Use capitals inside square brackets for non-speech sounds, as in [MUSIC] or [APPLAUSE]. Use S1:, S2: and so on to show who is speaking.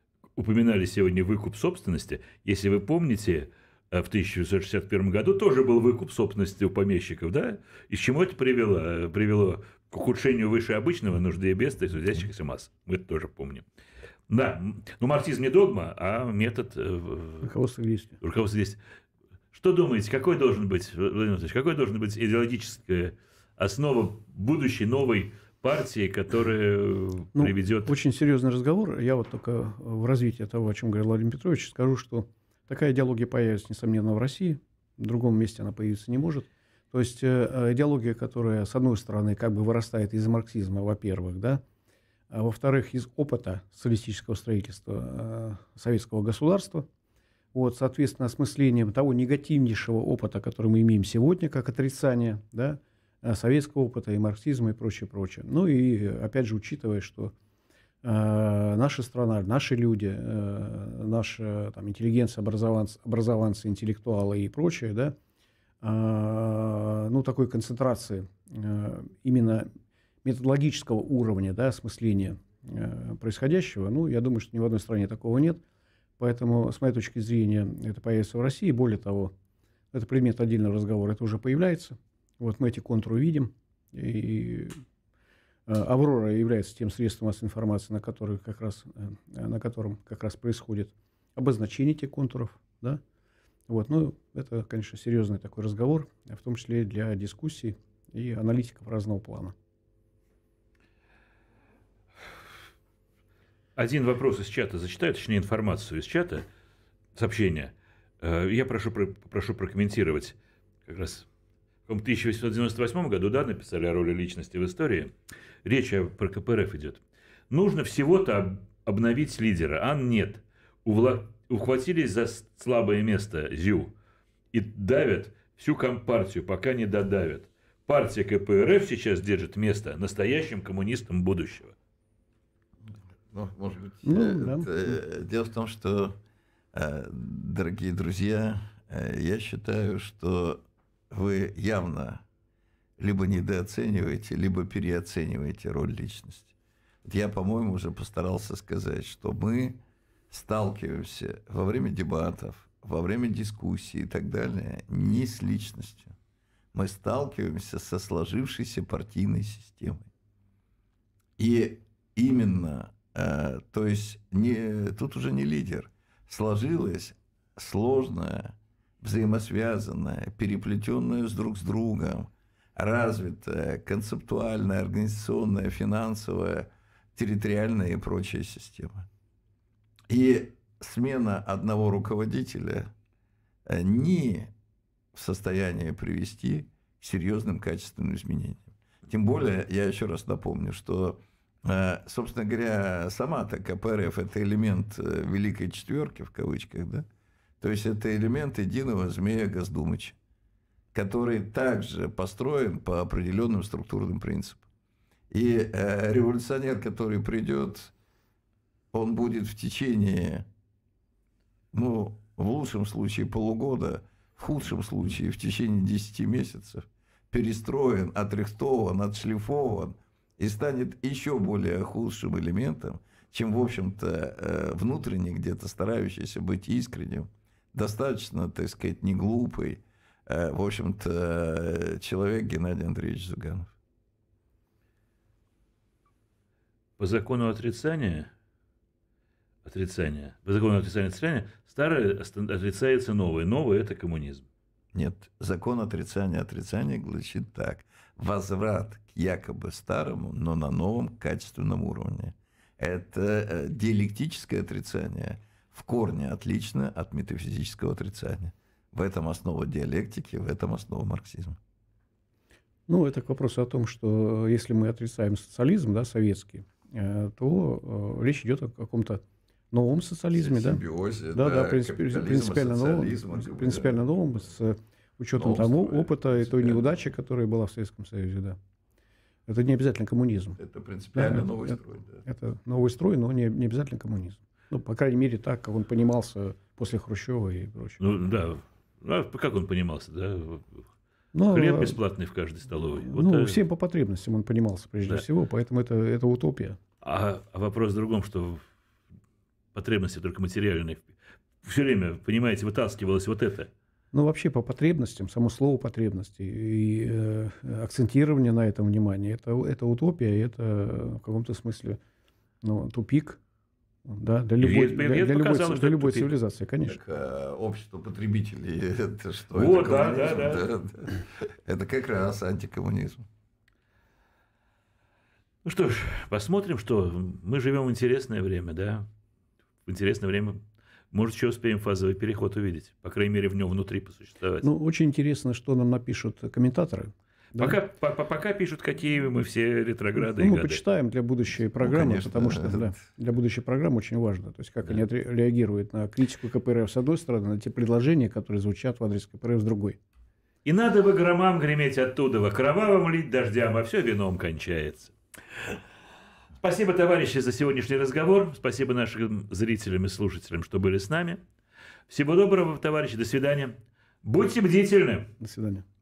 S1: упоминали сегодня выкуп собственности. Если вы помните, э, в 1961 году тоже был выкуп собственности у помещиков, да? И к чему это привело? Привело к ухудшению выше обычного нужды и есть трудящихся масс. Мы это тоже помним. Да, ну марксизм не догма, а метод э,
S2: руководства действия.
S1: Руководство действия. Что думаете, какой должен быть, Владимир Владимирович, какой должен быть идеологическая основа будущей новой партии, которая ну, приведет...
S2: Очень серьезный разговор. Я вот только в развитии того, о чем говорил Владимир Петрович, скажу, что такая идеология появится, несомненно, в России. В другом месте она появиться не может. То есть э, идеология, которая, с одной стороны, как бы вырастает из марксизма, во-первых, да, а во-вторых, из опыта социалистического строительства э, советского государства, вот, соответственно, осмыслением того негативнейшего опыта, который мы имеем сегодня, как отрицание да, э, советского опыта и марксизма и прочее, прочее. Ну и, опять же, учитывая, что э, наша страна, наши люди, э, наша там, интеллигенция, образованцы, образованцы, интеллектуалы и прочее, да, э, ну, такой концентрации именно методологического уровня да, осмысления происходящего, ну, я думаю, что ни в одной стране такого нет. Поэтому, с моей точки зрения, это появится в России. Более того, это предмет отдельного разговора, это уже появляется. Вот мы эти контуры видим. И Аврора является тем средством массовой информации, на, который как раз, э, на котором как раз происходит обозначение этих контуров. Да? Вот, ну, это, конечно, серьезный такой разговор, в том числе для дискуссий и аналитиков разного плана.
S1: Один вопрос из чата зачитаю, точнее информацию из чата, сообщение. Э, я прошу, прошу прокомментировать. Как раз в 1898 году, да, написали о роли личности в истории. Речь про КПРФ идет. Нужно всего-то обновить лидера, а нет. Увла... Ухватились за слабое место ЗЮ и давят всю компартию, пока не додавят. Партия КПРФ сейчас держит место настоящим коммунистам будущего.
S3: Ну, может быть. Ну, э, да. э, дело в том, что, э, дорогие друзья, я считаю, что вы явно либо недооцениваете, либо переоцениваете роль личности. Вот я, по-моему, уже постарался сказать, что мы сталкиваемся во время дебатов, во время дискуссий и так далее не с личностью. Мы сталкиваемся со сложившейся партийной системой. И именно Э, то есть не, тут уже не лидер. Сложилась сложная, взаимосвязанная, переплетенная с друг с другом, развитая, концептуальная, организационная, финансовая, территориальная и прочая система. И смена одного руководителя э, не в состоянии привести к серьезным качественным изменениям. Тем более, я еще раз напомню, что Э, собственно говоря, сама-то КПРФ – это элемент э, Великой Четверки, в кавычках, да? То есть, это элемент единого змея Госдумыча, который также построен по определенным структурным принципам. И э, революционер, который придет, он будет в течение, ну, в лучшем случае полугода, в худшем случае в течение 10 месяцев перестроен, отрихтован, отшлифован – и станет еще более худшим элементом, чем, в общем-то, э, внутренне где-то старающийся быть искренним, достаточно, так сказать, не глупый, э, в общем-то, человек Геннадий Андреевич Зюганов.
S1: По закону отрицания, отрицания, по закону отрицания отрицания, старое отрицается новое. Новое – это коммунизм.
S3: Нет, закон отрицания отрицания гласит так. Возврат к якобы старому, но на новом качественном уровне. Это э, диалектическое отрицание в корне отлично от метафизического отрицания. В этом основа диалектики, в этом основа марксизма.
S2: Ну, это к вопросу о том, что если мы отрицаем социализм, да, советский, э, то э, речь идет о каком-то новом социализме, да?
S3: Симбиозе,
S2: да, да, да принципиально новом, принципиально новом с учетом того опыта и той неудачи, которая была в Советском Союзе, да. Это не обязательно коммунизм.
S3: Это принципиально да, новый это, строй,
S2: да. Это новый строй, но не, не обязательно коммунизм. Ну, по крайней мере, так, как он понимался после Хрущева и прочего.
S1: Ну, да. А как он понимался, да? Ну, Хлеб а бесплатный в каждой столовой.
S2: Вот ну, это... всем по потребностям он понимался прежде да. всего, поэтому это, это утопия.
S1: А, а вопрос в другом, что потребности только материальные. Все время, понимаете, вытаскивалось вот это.
S2: Ну, вообще по потребностям, само слово потребности и э, акцентирование на этом внимание, это, это утопия, это в каком-то смысле ну, тупик. Да, для любой,
S1: Вет-
S2: для, для любой, для любой цивилизации, конечно.
S3: Так, э, общество потребителей, [LAUGHS] это что?
S1: Вот,
S3: это
S1: да, да,
S3: коммунизм? да. Это как раз антикоммунизм.
S1: Ну что ж, посмотрим, что мы живем в интересное время, да. В интересное время, может, еще успеем фазовый переход увидеть. По крайней мере, в нем внутри посуществовать.
S2: Ну, очень интересно, что нам напишут комментаторы. Да.
S1: пока, по- по- пока пишут, какие мы все ретрограды
S2: Ну,
S1: и
S2: мы
S1: гады.
S2: почитаем для будущей программы,
S3: конечно,
S2: потому что
S3: да.
S2: да, для будущей программы очень важно. То есть, как они отре- реагируют на критику КПРФ с одной стороны, на те предложения, которые звучат в адрес КПРФ с другой.
S1: И надо бы громам греметь оттуда, во кровавом лить дождям, а все вином кончается. Спасибо, товарищи, за сегодняшний разговор. Спасибо нашим зрителям и слушателям, что были с нами. Всего доброго, товарищи. До свидания. Будьте бдительны.
S2: До свидания.